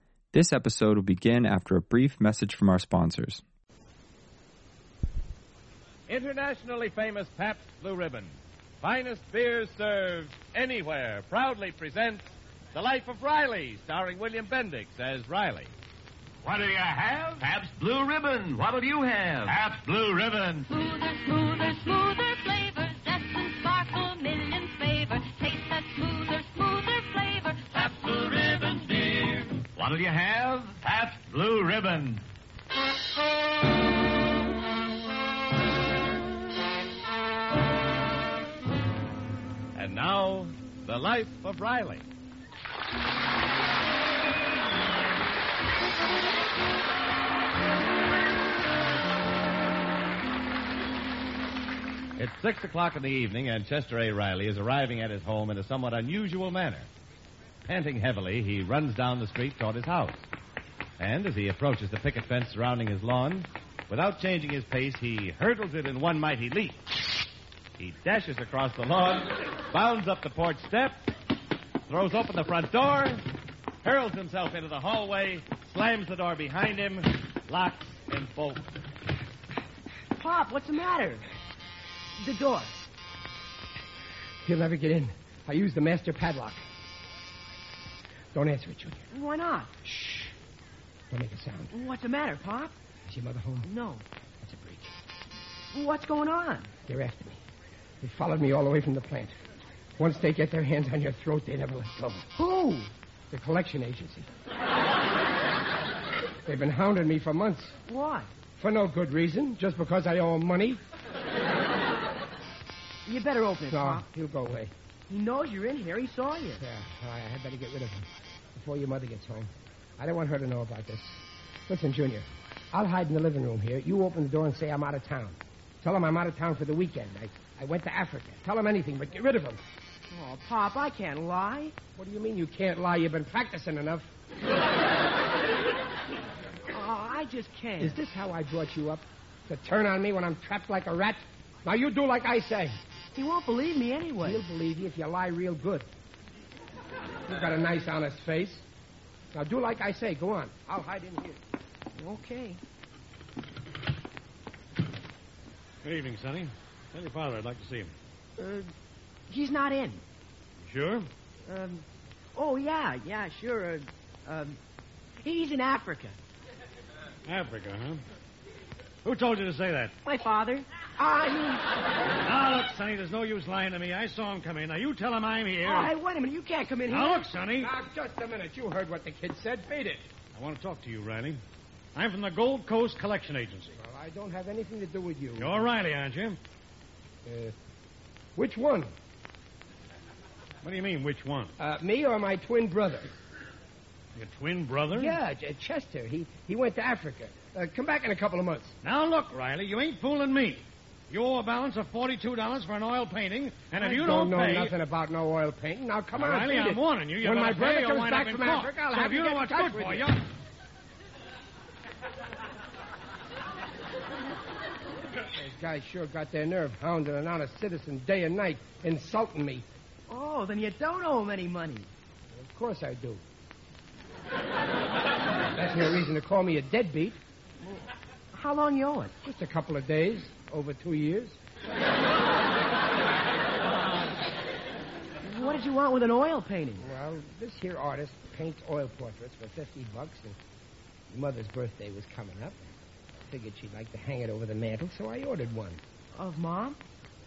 This episode will begin after a brief message from our sponsors. Internationally famous Pabst Blue Ribbon. Finest beer served anywhere proudly presents The Life of Riley, starring William Bendix as Riley. What do you have? Pabst Blue Ribbon. What'll you have? Pabst Blue Ribbon. Smoother, smoother, smoother flavor. Zest and sparkle, millions favor. Taste that smoother, smoother flavor. Pabst Blue Ribbon beer. What'll you have? Pabst Blue Ribbon. And now, The Life of Riley. It's six o'clock in the evening, and Chester A. Riley is arriving at his home in a somewhat unusual manner. Panting heavily, he runs down the street toward his house. And as he approaches the picket fence surrounding his lawn, without changing his pace, he hurdles it in one mighty leap. He dashes across the lawn, bounds up the porch step, throws open the front door, hurls himself into the hallway, slams the door behind him, locks and bolts. Pop, what's the matter? The door. He'll never get in. I used the master padlock. Don't answer it, Junior. Why not? Don't make a sound. What's the matter, Pop? Is your mother home? No. That's a break. What's going on? They're after me. They followed me all the way from the plant. Once they get their hands on your throat, they never let go. Who? The collection agency. They've been hounding me for months. Why? For no good reason, just because I owe 'em money. You better open it, No, Pop. he'll go away. He knows you're in here. He saw you. Yeah, Uh, all right, I had better get rid of him before your mother gets home. I don't want her to know about this. Listen, Junior, I'll hide in the living room here. You open the door and say I'm out of town. Tell him I'm out of town for the weekend. I, I went to Africa. Tell him anything, but get rid of him. Oh, Pop, I can't lie. What do you mean you can't lie? You've been practicing enough. Oh, I just can't. Is this how I brought you up? To turn on me when I'm trapped like a rat? Now you do like I say. He won't believe me anyway. He'll believe you if you lie real good. You've got a nice, honest face. Now do like I say. Go on. I'll hide in here. Okay. Good evening, Sonny. Tell your father I'd like to see him. Uh, he's not in. Sure? Um, oh, yeah, yeah, sure. Uh, um, he's in Africa. Africa, huh? Who told you to say that? My father. Ah, I Now, look, Sonny, there's no use lying to me. I saw him come in. Now, you tell him I'm mean... here. Oh, hey, wait a minute. You can't come in here. Now, look, Sonny. Now, just a minute. You heard what the kid said. Beat it. I want to talk to you, Riley. I'm from the Gold Coast Collection Agency. Well, I don't have anything to do with you. You're Riley, aren't you? Uh, which one? What do you mean, which one? Uh, me or my twin brother? Your twin brother? Yeah, Ch- Chester. He he went to Africa. Uh, come back in a couple of months. Now, look, Riley, you ain't fooling me. You owe a balance of $42 for an oil painting, and if I you don't, don't, know pay... nothing about no oil painting. Now come on, Riley, beat I'm it. warning you. you when my better pay brother or comes wind up back in from court. Africa, I'll so have if to you get know in what's touch good with for you. you. Those guys sure got their nerve hounding an honest citizen day and night, insulting me. Oh, then you don't owe him any money. Of course I do. That's no reason to call me a deadbeat. How long you owe it? Just a couple of days, over two years. What did you want with an oil painting? Well, this here artist paints oil portraits for 50 bucks, and Mother's birthday was coming up. Figured she'd like to hang it over the mantel, so I ordered one. Of Mom?